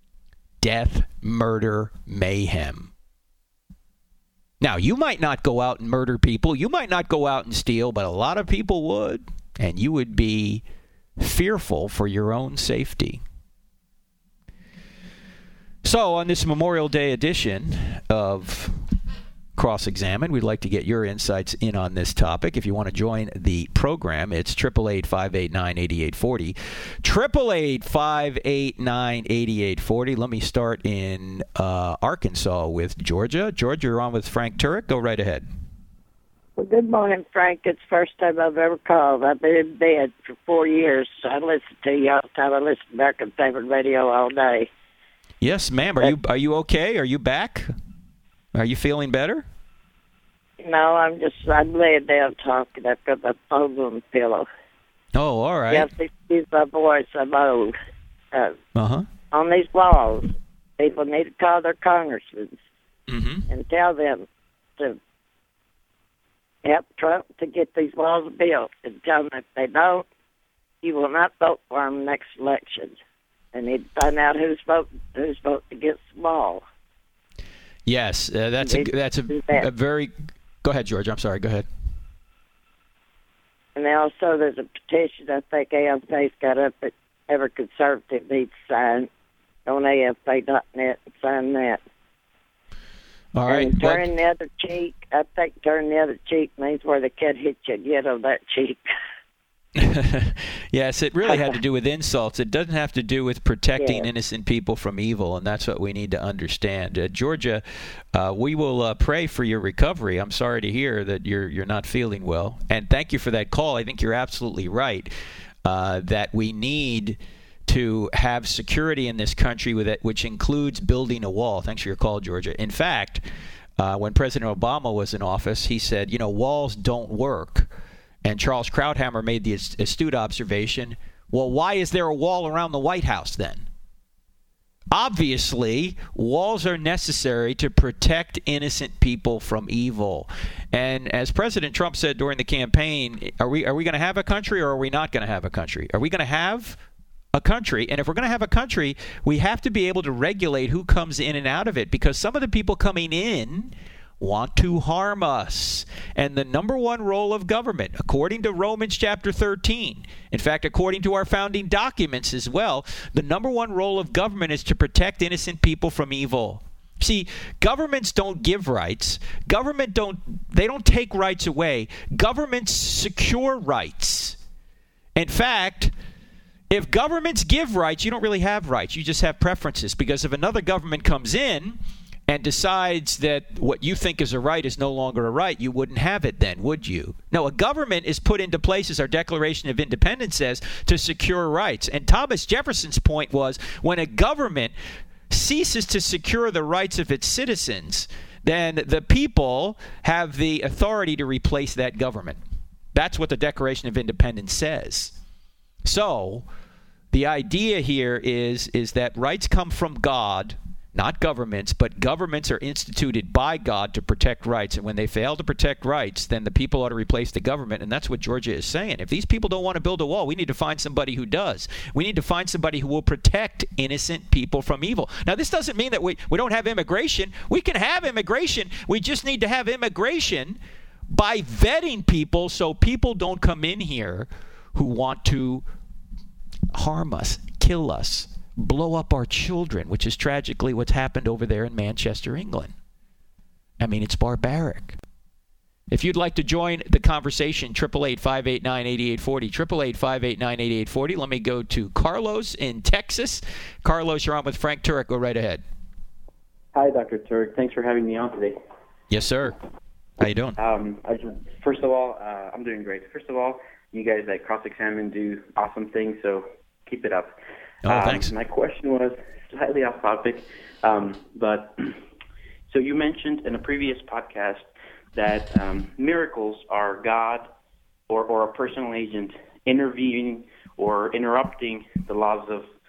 death, murder, mayhem. Now, you might not go out and murder people, you might not go out and steal, but a lot of people would, and you would be fearful for your own safety. So, on this Memorial Day edition of Cross Examine, we'd like to get your insights in on this topic. If you want to join the program, it's 888 589 8840. 888 589 8840. Let me start in uh, Arkansas with Georgia. Georgia, you're on with Frank Turek. Go right ahead. Well, good morning, Frank. It's the first time I've ever called. I've been in bed for four years. So I listen to you all the time. I listen to American favorite Radio all day. Yes, ma'am. Are you are you okay? Are you back? Are you feeling better? No, I'm just I'm laying down talking. I've got my phone on the pillow. Oh, all right. You have to excuse my voice. I'm old. Uh huh. On these walls, people need to call their congressmen mm-hmm. and tell them to help Trump to get these walls built, and tell them if they don't, you will not vote for them next election. And need to find out who's voting who's voting against the wall. Yes, uh, that's a, that's a, a, very. Go ahead, George. I'm sorry. Go ahead. And also, there's a petition I think AFA's got up at every conservative needs to sign on AFA.net and sign that. All right. And turn the other cheek. I think turn the other cheek means where the kid hit you get on that cheek. yes, it really had to do with insults. It doesn't have to do with protecting Yeah. innocent people from evil, and that's what we need to understand. Uh, Georgia, uh, we will uh, pray for your recovery. I'm sorry to hear that you're you're not feeling well, and thank you for that call. I think you're absolutely right uh, that we need to have security in this country, with it, which includes building a wall. Thanks for your call, Georgia. In fact, uh, when President Obama was in office, he said, you know, walls don't work. And Charles Krauthammer made the astute observation well, why is there a wall around the White House then? Obviously, walls are necessary to protect innocent people from evil. And as President Trump said during the campaign, are we are we going to have a country or are we not going to have a country? Are we going to have a country? And if we're going to have a country, we have to be able to regulate who comes in and out of it because some of the people coming in want to harm us. And the number one role of government, according to Romans chapter 13, in fact, according to our founding documents as well, the number one role of government is to protect innocent people from evil. See, governments don't give rights. Government don't they don't take rights away. Governments secure rights. In fact, if governments give rights, you don't really have rights. You just have preferences because if another government comes in and decides that what you think is a right is no longer a right, you wouldn't have it then, would you? No, a government is put into place, as our Declaration of Independence says, to secure rights. And Thomas Jefferson's point was when a government ceases to secure the rights of its citizens, then the people have the authority to replace that government. That's what the Declaration of Independence says. So, the idea here is is that rights come from God, not governments, but governments are instituted by God to protect rights. And when they fail to protect rights, then the people ought to replace the government. And that's what Georgia is saying. If these people don't want to build a wall, we need to find somebody who does. We need to find somebody who will protect innocent people from evil. Now, this doesn't mean that we, we don't have immigration. We can have immigration. We just need to have immigration by vetting people so people don't come in here who want to harm us, kill us, blow up our children, which is tragically what's happened over there in Manchester, England. I mean, it's barbaric. If you'd like to join the conversation, 888-589-8840, 888-589-8840. Let me go to Carlos in Texas. Carlos, you're on with Frank Turek. Go right ahead. Hi, Dr. Turk. Thanks for having me on today. Yes, sir. How you doing? Um, I just, first of all, uh, I'm doing great. First of all, you guys that cross-examine do awesome things, so keep it up. Oh, um, thanks. My question was slightly off topic, um, but so you mentioned in a previous podcast that um, miracles are God or, or a personal agent intervening or interrupting the laws of